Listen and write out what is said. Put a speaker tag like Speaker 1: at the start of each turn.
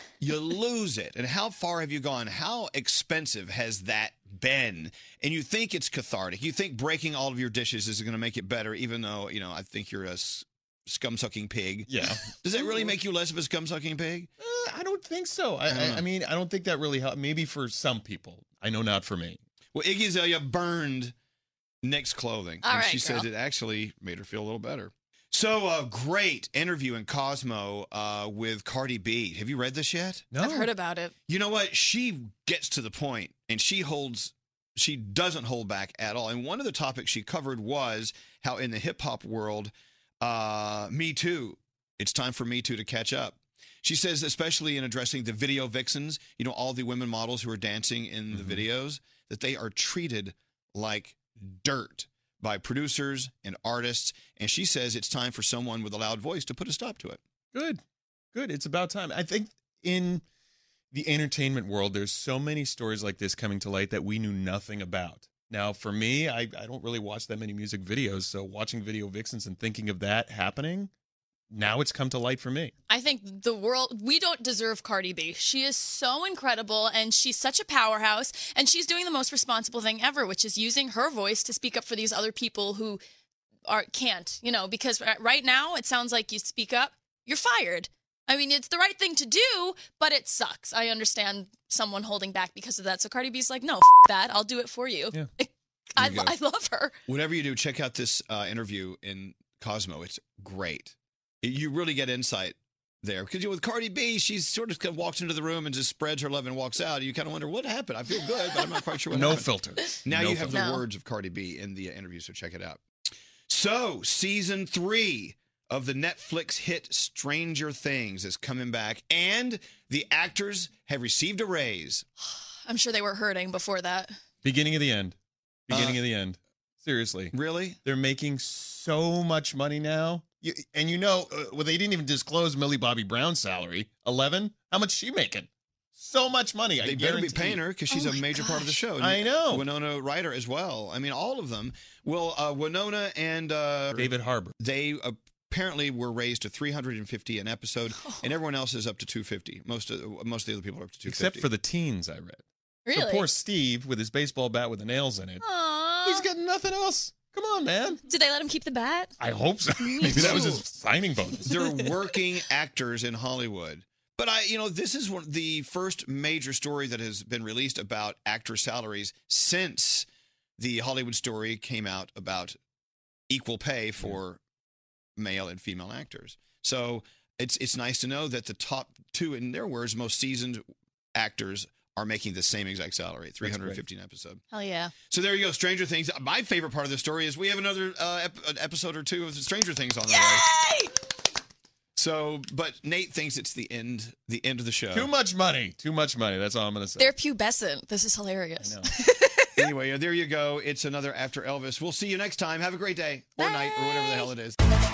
Speaker 1: You lose it. And how far have you gone? How expensive has that been? And you think it's cathartic. You think breaking all of your dishes is going to make it better even though, you know, I think you're a s- scum sucking pig.
Speaker 2: Yeah. Mm-hmm.
Speaker 1: Does that really make you less of a scum sucking pig?
Speaker 2: Uh, I don't think so. I,
Speaker 1: I don't
Speaker 2: I,
Speaker 1: know.
Speaker 2: I mean, I don't think that really helped. Maybe for some people. I know not for me.
Speaker 1: Well, Iggy Azalea burned Nick's clothing.
Speaker 3: All
Speaker 1: and
Speaker 3: right,
Speaker 1: she says
Speaker 3: girl.
Speaker 1: it actually made her feel a little better. So, uh, great interview in Cosmo uh, with Cardi B. Have you read this yet?
Speaker 2: No.
Speaker 3: I've heard about it.
Speaker 1: You know what? She gets to the point and she holds, she doesn't hold back at all. And one of the topics she covered was how in the hip hop world, uh, Me Too, it's time for Me Too to catch up. She says, especially in addressing the video vixens, you know, all the women models who are dancing in the
Speaker 2: Mhm.
Speaker 1: videos, that they are treated like dirt by producers and artists. And she says it's time for someone with a loud voice to put a stop to it.
Speaker 2: Good. Good. It's about time. I think in the entertainment world, there's so many stories like this coming to light that we knew nothing about. Now, for me, I, I don't really watch that many music videos, so watching Video Vixens and thinking of that happening, now it's come to light for me.
Speaker 3: I think the world, we don't deserve Cardi B. She is so incredible and she's such a powerhouse. And she's doing the most responsible thing ever, which is using her voice to speak up for these other people who are can't, you know, because ri- right now it sounds like you speak up, you're fired. I mean, it's the right thing to do, but it sucks. I understand someone holding back because of that. So Cardi B's like, no, f- that. I'll do it for you.
Speaker 2: Yeah.
Speaker 3: I,
Speaker 1: There you go.
Speaker 3: I love her.
Speaker 1: Whatever you do, check out this uh, interview in Cosmo. It's great. You really get insight there because you know, with Cardi B, she's sort of, kind of walks into the room and just spreads her love and walks out. You kind of wonder what happened. I feel good, but I'm not quite sure what
Speaker 2: No
Speaker 1: happened.
Speaker 2: filter.
Speaker 1: Now
Speaker 2: No
Speaker 1: you have
Speaker 2: filter.
Speaker 1: the
Speaker 3: No.
Speaker 1: words of Cardi B in the uh, interview, so check it out. So, season three of the Netflix hit Stranger Things is coming back, and the actors have received a raise.
Speaker 3: I'm sure they were hurting before that.
Speaker 2: Beginning of the end. Beginning
Speaker 1: Uh,
Speaker 2: of the end. Seriously.
Speaker 1: Really?
Speaker 2: They're making so much money now. You, and you know, uh, well, they didn't even disclose Millie Bobby Brown's salary. 11? How much she making? So much money. I
Speaker 1: They better be
Speaker 2: guarantee.
Speaker 1: paying her because she's
Speaker 3: Oh
Speaker 1: a
Speaker 3: my
Speaker 1: major part of the
Speaker 3: gosh.
Speaker 1: show.
Speaker 2: I know.
Speaker 1: Winona Ryder as well. I mean, all of them. Well, uh, Winona and uh,
Speaker 2: David Harbour.
Speaker 1: they apparently were raised to 350 an episode,
Speaker 3: Oh,
Speaker 1: and everyone else is up to 250. Most of most of the other people are up to 250.
Speaker 2: Except for the teens, I read.
Speaker 3: Really?
Speaker 2: So poor Steve with his baseball bat with the nails in it.
Speaker 3: Aw.
Speaker 2: He's got nothing else. Come on, man.
Speaker 3: Did they let him keep the bat?
Speaker 2: I hope so.
Speaker 3: Me
Speaker 2: Maybe that was
Speaker 3: too.
Speaker 2: his signing bonus.
Speaker 1: they're working actors in Hollywood. But I, you know, this is one the first major story that has been released about actor salaries since the Hollywood story came out about equal pay for male and female actors. So it's it's nice to know that the top two, in their words, most seasoned actors are making the same exact salary,
Speaker 2: great.
Speaker 1: 315 episode.
Speaker 3: Hell yeah.
Speaker 1: So there you go, Stranger Things. My favorite part of the story is we have another uh, ep- an episode or two of Stranger Things on the way.
Speaker 3: Yay!
Speaker 1: So, but Nate thinks it's the end, the end of the show.
Speaker 2: Too much money. Too much money. That's all I'm going to say.
Speaker 3: They're pubescent. This is hilarious.
Speaker 2: I know.
Speaker 1: Anyway, there you go. It's another After Elvis. We'll see you next time. Have a great day or night or whatever the hell it is.